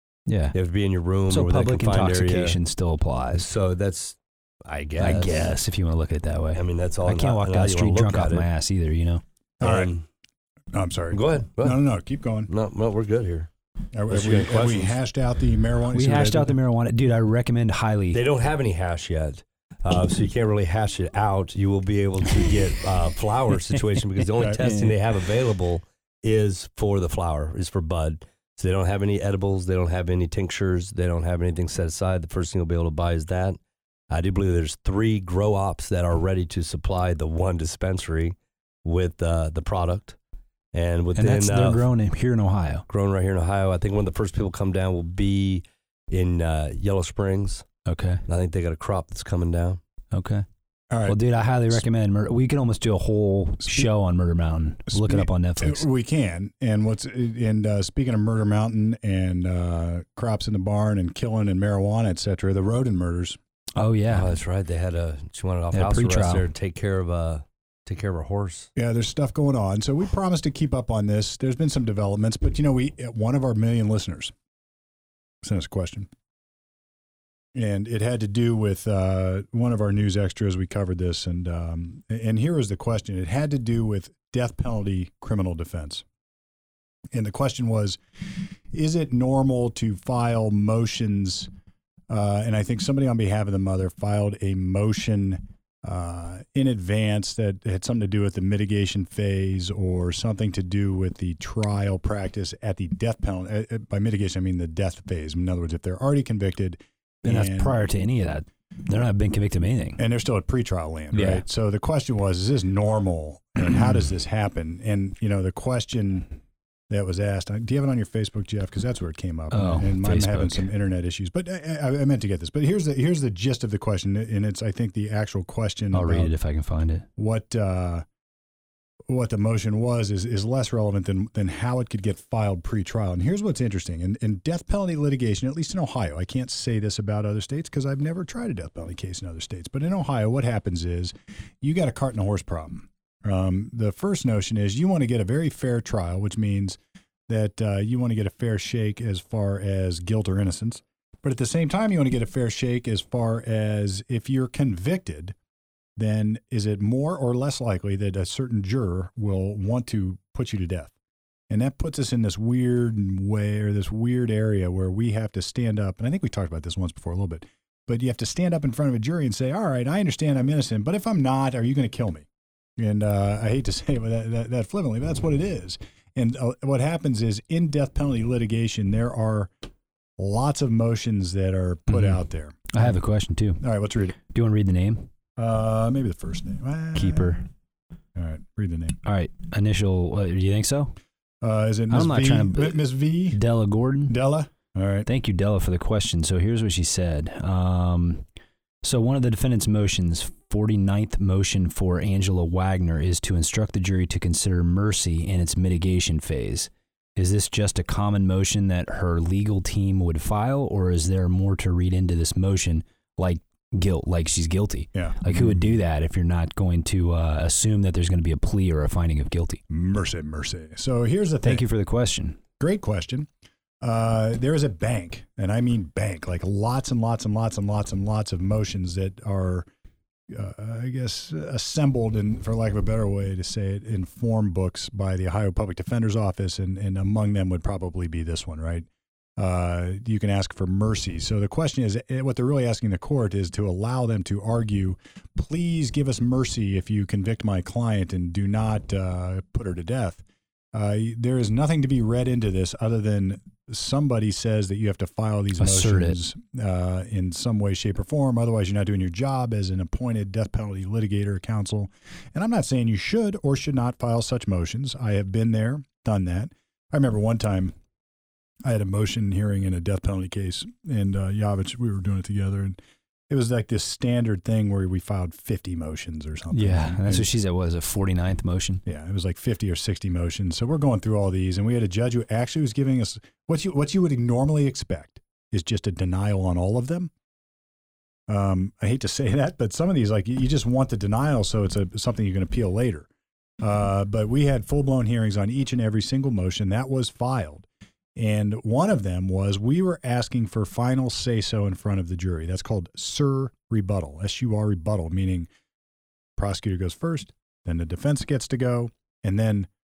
yeah. You have to be in your room So or within a public confined intoxication still area. applies. So that's I guess I guess if you want to look at it that way. I mean that's all. I can't walk down the street drunk off my ass either, you know. All right. Um, No, I'm sorry. Go ahead. Go No, ahead. no, no. Keep going. No, no, we're good here. Have, Unless have you we, got have we questions. hashed out the marijuana? We see what I hashed did out the there? marijuana, dude. I recommend highly. They don't have any hash yet, uh, so you can't really hash it out. You will be able to get uh, flower situation because the only Right. testing they have available is for the flower, is for bud. So they don't have any edibles, they don't have any tinctures, they don't have anything set aside. The first thing you'll be able to buy is that. I do believe there's three grow ops that are ready to supply the one dispensary with uh, the product, and within and that's uh, they're grown in, here in Ohio. grown right here in Ohio. I think one of the first people come down will be in uh, Yellow Springs. Okay. I think they got a crop that's coming down. Okay. All right. Well, dude, I highly recommend. Murder. We could almost do a whole Speak- show on Murder Mountain. Look it Speak- up on Netflix. Uh, We can. And what's and uh, speaking of Murder Mountain and uh, crops in the barn and killing and marijuana, et cetera, the Roden murders. Oh Oh, yeah. that's right. They had a she wanted off Had a house arrest pretrial. there to take care of a take care of her horse. Yeah, there's stuff going on. So we promised to keep up on this. There's been some developments, but you know, we uh, one of our million listeners sent us a question, and it had to do with uh, one of our news extras. We covered this, and um, and here was the question. It had to do with death penalty criminal defense, and the question was, is it normal to file motions? Uh, and I think somebody on behalf of the mother filed a motion uh, in advance that had something to do with the mitigation phase or something to do with the trial practice at the death penalty. uh, uh, By mitigation, I mean the death phase. In other words, if they're already convicted, And that's prior to any of that. They're not been convicted of anything. and they're still at pretrial land, Yeah. right? So the question was, is this normal, and how does this happen? And you know, the question that was asked. uh, Do you have it on your Facebook, Jeff? Because that's where it came up. Oh, and I'm having Facebook. some internet issues, but I, I, I meant to get this. But here's the here's the gist of the question, and it's I think the actual question. I'll about- read it if I can find it. what uh, what the motion was is is less relevant than than how it could get filed pre-trial. And here's what's interesting: in, in death penalty litigation, at least in Ohio, I can't say this about other states because I've never tried a death penalty case in other states. But in Ohio, what happens is you got a cart and a horse problem. Um, the first notion is you want to get a very fair trial, which means that uh, you want to get a fair shake as far as guilt or innocence. But at the same time, you want to get a fair shake as far as if you're convicted, then is it more or less likely that a certain juror will want to put you to death? And that puts us in this weird way or this weird area where we have to stand up. And I think we talked about this once before a little bit, but you have to stand up in front of a jury and say, All right, I understand I'm innocent, but if I'm not, are you going to kill me? And uh, I hate to say it with that, that, that flippantly, but that's what it is. And uh, what happens is in death penalty litigation, there are lots of motions that are put Mhm. out there. I have a question too. All right, let's read it. Do you want to read the name? Uh, maybe the first name. Ah. Keeper. All right, read the name. All right. Initial. Uh, do you think so? Uh, is it I'm Miss not V? trying to- Mi- Miss V? Della Gordon. Della. All right. Thank you, Della, for the question. So here's what she said. Um, so one of the defendant's motions, 49th motion for Angela Wagner, is to instruct the jury to consider mercy in its mitigation phase. Is this just a common motion that her legal team would file, or is there more to read into this motion, like guilt, like she's guilty? Yeah. Like who would do that if you're not going to uh, assume that there's going to be a plea or a finding of guilty? Mm, Mercy, mercy. So here's the thing. Thank you for the question. Great question. Uh, there is a bank, and I mean bank, like lots and lots and lots and lots and lots of motions that are, uh, I guess, assembled in, for lack of a better way to say it, in form books by the Ohio Public Defender's Office, and, and among them would probably be this one, right? Uh, you can ask for mercy. So the question is, eh, what they're really asking the court is to allow them to argue, please give us mercy if you convict my client and do not uh, put her to death. Uh, there is nothing to be read into this other than somebody says that you have to file these Assert it. motions uh, in some way, shape, or form. Otherwise, you're not doing your job as an appointed death penalty litigator or counsel. And I'm not saying you should or should not file such motions. I have been there, done that. I remember one time I had a motion hearing in a death penalty case, and uh, Yavich, we were doing it together, and it was like this standard thing where we filed 50 motions or something. Yeah, And- and that's and- what she said. What is it, 49th motion? yeah, it was like 50 or 60 motions. So we're going through all these, and we had a judge who actually was giving us what you, what you would normally expect is just a denial on all of them. Um, I hate to say that, but some of these, like, you you just want the denial, so it's a, something you can appeal later. Uh, but we had full blown hearings on each and every single motion that was filed. And one of them was we were asking for final say so in front of the jury. That's called sur rebuttal, S U R rebuttal, meaning prosecutor goes first, then the defense gets to go, and then